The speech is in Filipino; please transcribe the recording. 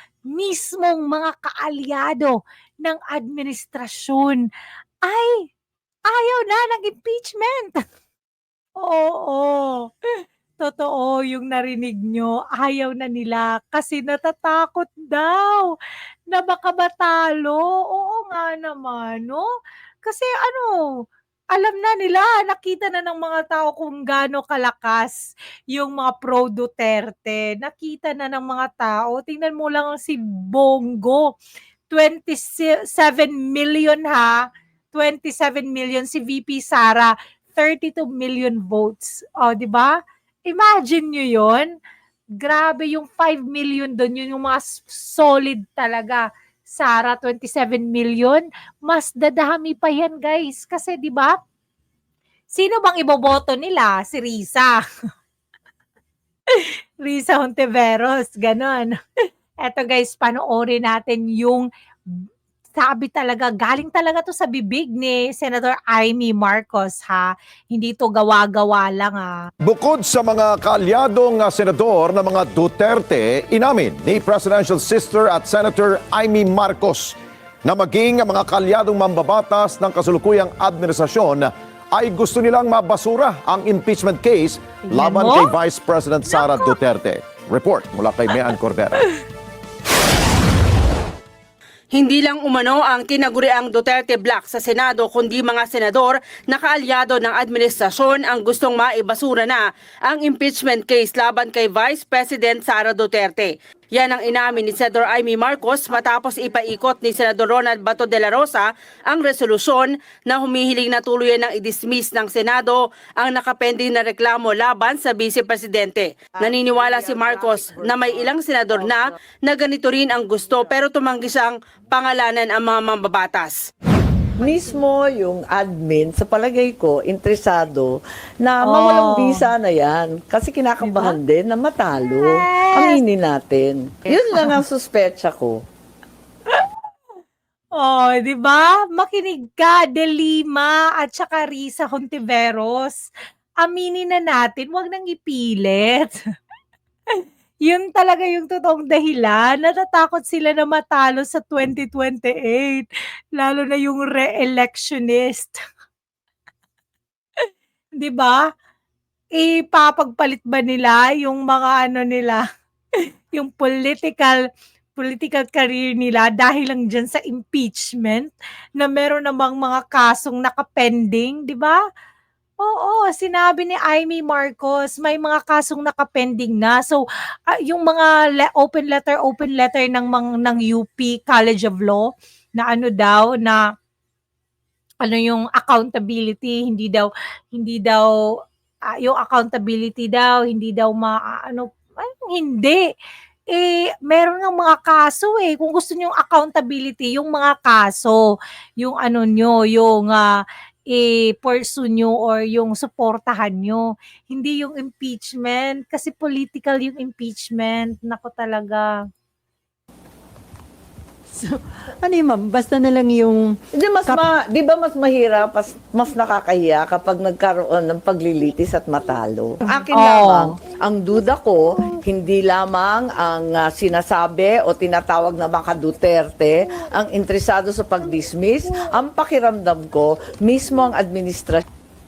mismong mga kaalyado ng administrasyon ay ayaw na ng impeachment. Oo, totoo yung narinig nyo. Ayaw na nila kasi natatakot daw na baka matalo. Oo nga naman, no? Kasi ano, alam na nila, nakita na ng mga tao kung gaano kalakas yung mga pro Duterte. Nakita na ng mga tao. Tingnan mo lang si Bongo. 27 million ha. 27 million si VP Sara. 32 million votes. O, di ba? Imagine nyo yon Grabe yung 5 million doon. Yun yung mga solid talaga. Sara, 27 million. Mas dadami pa yan, guys. Kasi, di ba? Sino bang iboboto nila? Si Risa. Risa Hontiveros. Ganon. Eto guys, panoorin natin yung sabi talaga, galing talaga to sa bibig ni Senator Amy Marcos ha. Hindi to gawa-gawa lang ha. Bukod sa mga kaalyadong uh, senador ng mga Duterte, inamin ni Presidential Sister at Senator Amy Marcos na maging ang mga kaalyadong mambabatas ng kasulukuyang administrasyon ay gusto nilang mabasura ang impeachment case laban mo. kay Vice President Sara Duterte. Report mula kay Mean Cordera. Hindi lang umano ang tinaguriang Duterte Black sa Senado kundi mga senador na kaalyado ng administrasyon ang gustong maibasura na ang impeachment case laban kay Vice President Sara Duterte. Yan ang inamin ni Senador Amy Marcos matapos ipaikot ni Senador Ronald Bato de la Rosa ang resolusyon na humihiling na tuluyan ng i-dismiss ng Senado ang nakapending na reklamo laban sa Vice Presidente. Naniniwala si Marcos na may ilang senador na na ganito rin ang gusto pero tumanggi siyang pangalanan ang mga mambabatas. Mismo yung admin, sa palagay ko, interesado na mawalang Oh. visa na yan. Kasi kinakabahan din na matalo. Yes. Aminin natin. Yun lang ang suspecha ko. Oh, 'di ba? Makinig ka, De Lima at saka Risa Hontiveros. Aminin na natin, 'wag nang ipilit. Yun talaga yung totoong dahilan. Natatakot sila na matalo sa 2028. Lalo na yung re-electionist. 'Di ba? Ipapagpalit ba nila yung mga ano nila, yung political political career nila dahil lang dyan sa impeachment na meron namang mga kasong nakapending, di ba? Sinabi ni Amy Marcos, may mga kasong nakapending na. So, ah, yung mga le- open letter, open letter ng, mga, ng UP College of Law na ano daw, na ano yung accountability, hindi daw, hindi daw, ah, yung accountability daw, hindi daw ma, ano, hindi eh, meron ng mga kaso eh. Kung gusto niyo yung accountability, yung mga kaso, yung ano nyo, yung ah, i-pursue nyo or yung suportahan nyo. Hindi yung impeachment. Kasi political yung impeachment. Nako talaga. Ano yun, ma'am? Basta na lang yung... Hindi mas ma, 'di ba mas mahirap, mas, mas nakakahiya kapag nagkaroon ng paglilitis at matalo. Akin Oo. lamang, ang duda ko, hindi lamang ang ah, sinasabi o tinatawag na mga Duterte ang interesado sa pag-dismiss, ang pakiramdam ko, mismo ang administrasyon